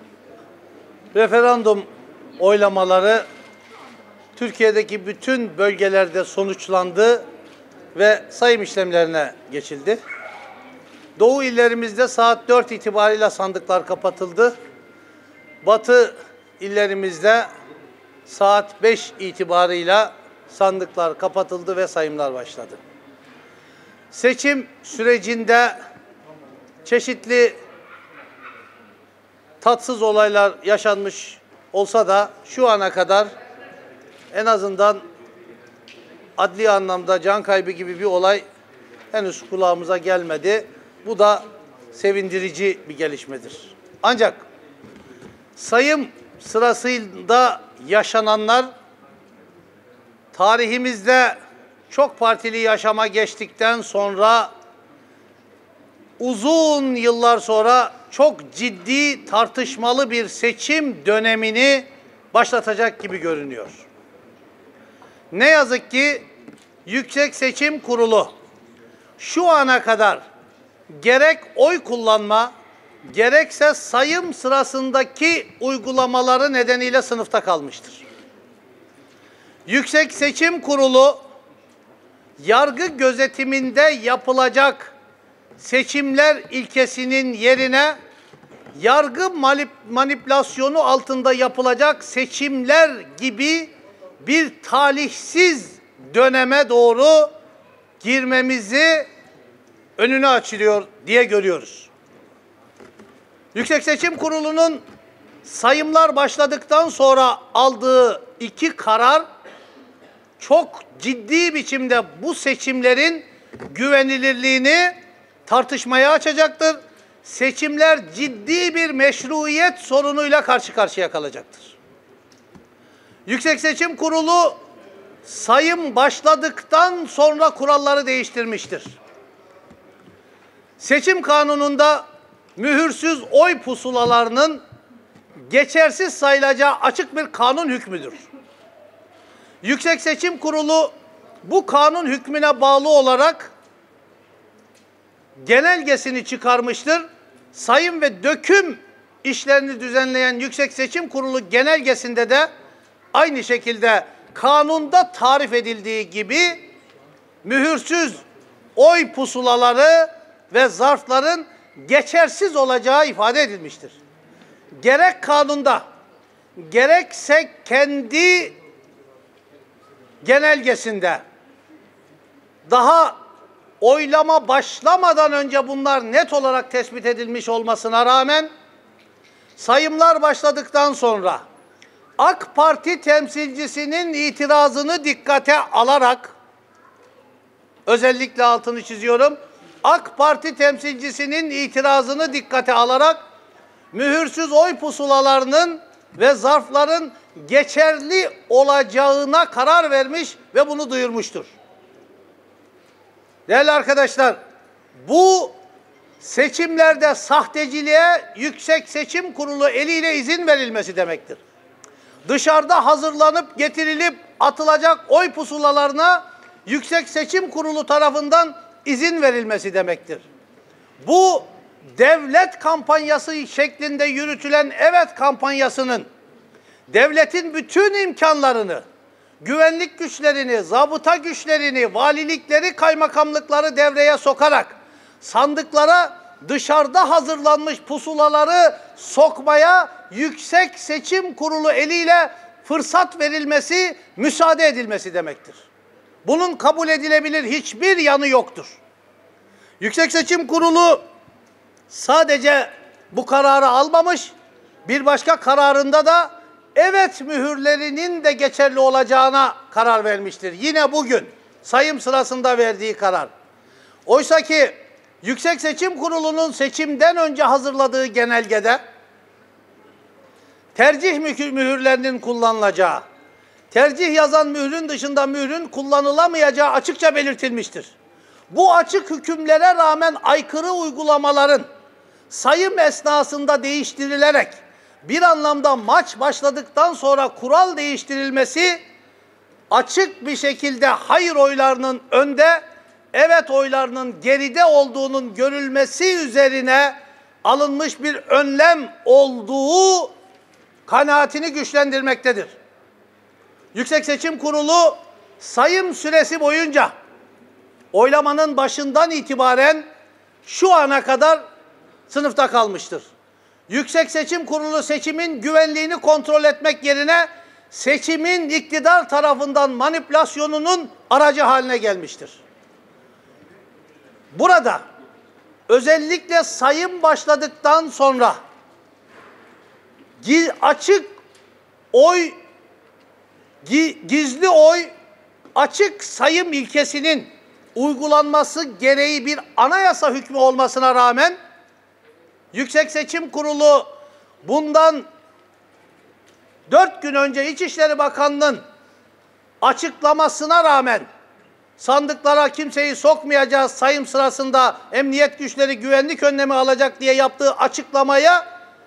referandum oylamaları Türkiye'deki bütün bölgelerde sonuçlandı ve sayım işlemlerine geçildi. Doğu illerimizde saat 4 itibariyle sandıklar kapatıldı. Batı illerimizde saat 5 itibarıyla sandıklar kapatıldı ve sayımlar başladı. Seçim sürecinde çeşitli tatsız olaylar yaşanmış olsa da şu ana kadar en azından adli anlamda can kaybı gibi bir olay henüz kulağımıza gelmedi. Bu da sevindirici bir gelişmedir. Ancak sayım sırasında yaşananlar tarihimizde çok partili yaşama geçtikten sonra uzun yıllar sonra çok ciddi tartışmalı bir seçim dönemini başlatacak gibi görünüyor. Ne yazık ki Yüksek Seçim Kurulu şu ana kadar gerek oy kullanma gerekse sayım sırasındaki uygulamaları nedeniyle sınıfta kalmıştır. Yüksek Seçim Kurulu yargı gözetiminde yapılacak seçimler ilkesinin yerine yargı manipülasyonu altında yapılacak seçimler gibi bir talihsiz döneme doğru girmemizi önünü açılıyor diye görüyoruz. Yüksek Seçim Kurulu'nun sayımlar başladıktan sonra aldığı iki karar çok ciddi biçimde bu seçimlerin güvenilirliğini tartışmaya açacaktır. Seçimler ciddi bir meşruiyet sorunuyla karşı karşıya kalacaktır. Yüksek Seçim Kurulu sayım başladıktan sonra kuralları değiştirmiştir. Seçim kanununda mühürsüz oy pusulalarının geçersiz sayılacağı açık bir kanun hükmüdür. Yüksek Seçim Kurulu bu kanun hükmüne bağlı olarak genelgesini çıkarmıştır. Sayım ve döküm işlerini düzenleyen Yüksek Seçim Kurulu genelgesinde de aynı şekilde kanunda tarif edildiği gibi mühürsüz oy pusulaları ve zarfların geçersiz olacağı ifade edilmiştir. Gerek kanunda gerekse kendi genelgesinde daha oylama başlamadan önce bunlar net olarak tespit edilmiş olmasına rağmen sayımlar başladıktan sonra AK Parti temsilcisinin itirazını dikkate alarak özellikle altını çiziyorum. AK Parti temsilcisinin itirazını dikkate alarak mühürsüz oy pusulalarının ve zarfların geçerli olacağına karar vermiş ve bunu duyurmuştur. Değerli arkadaşlar, bu seçimlerde sahteciliğe Yüksek Seçim Kurulu eliyle izin verilmesi demektir. Dışarıda hazırlanıp getirilip atılacak oy pusulalarına Yüksek Seçim Kurulu tarafından izin verilmesi demektir. Bu devlet kampanyası şeklinde yürütülen evet kampanyasının devletin bütün imkanlarını, güvenlik güçlerini, zabıta güçlerini, valilikleri, kaymakamlıkları devreye sokarak sandıklara dışarıda hazırlanmış pusulaları sokmaya yüksek seçim kurulu eliyle fırsat verilmesi, müsaade edilmesi demektir. Bunun kabul edilebilir hiçbir yanı yoktur. Yüksek Seçim Kurulu sadece bu kararı almamış, bir başka kararında da evet mühürlerinin de geçerli olacağına karar vermiştir. Yine bugün sayım sırasında verdiği karar. Oysa ki Yüksek Seçim Kurulu'nun seçimden önce hazırladığı genelgede tercih mühürlerinin kullanılacağı, tercih yazan mührün dışında mührün kullanılamayacağı açıkça belirtilmiştir. Bu açık hükümlere rağmen aykırı uygulamaların sayım esnasında değiştirilerek bir anlamda maç başladıktan sonra kural değiştirilmesi açık bir şekilde hayır oylarının önde, evet oylarının geride olduğunun görülmesi üzerine alınmış bir önlem olduğu kanaatini güçlendirmektedir. Yüksek Seçim Kurulu sayım süresi boyunca oylamanın başından itibaren şu ana kadar sınıfta kalmıştır. Yüksek Seçim Kurulu seçimin güvenliğini kontrol etmek yerine seçimin iktidar tarafından manipülasyonunun aracı haline gelmiştir. Burada özellikle sayım başladıktan sonra açık oy gi- gizli oy açık sayım ilkesinin uygulanması gereği bir anayasa hükmü olmasına rağmen Yüksek Seçim Kurulu bundan dört gün önce İçişleri Bakanlığı'nın açıklamasına rağmen sandıklara kimseyi sokmayacağız sayım sırasında emniyet güçleri güvenlik önlemi alacak diye yaptığı açıklamaya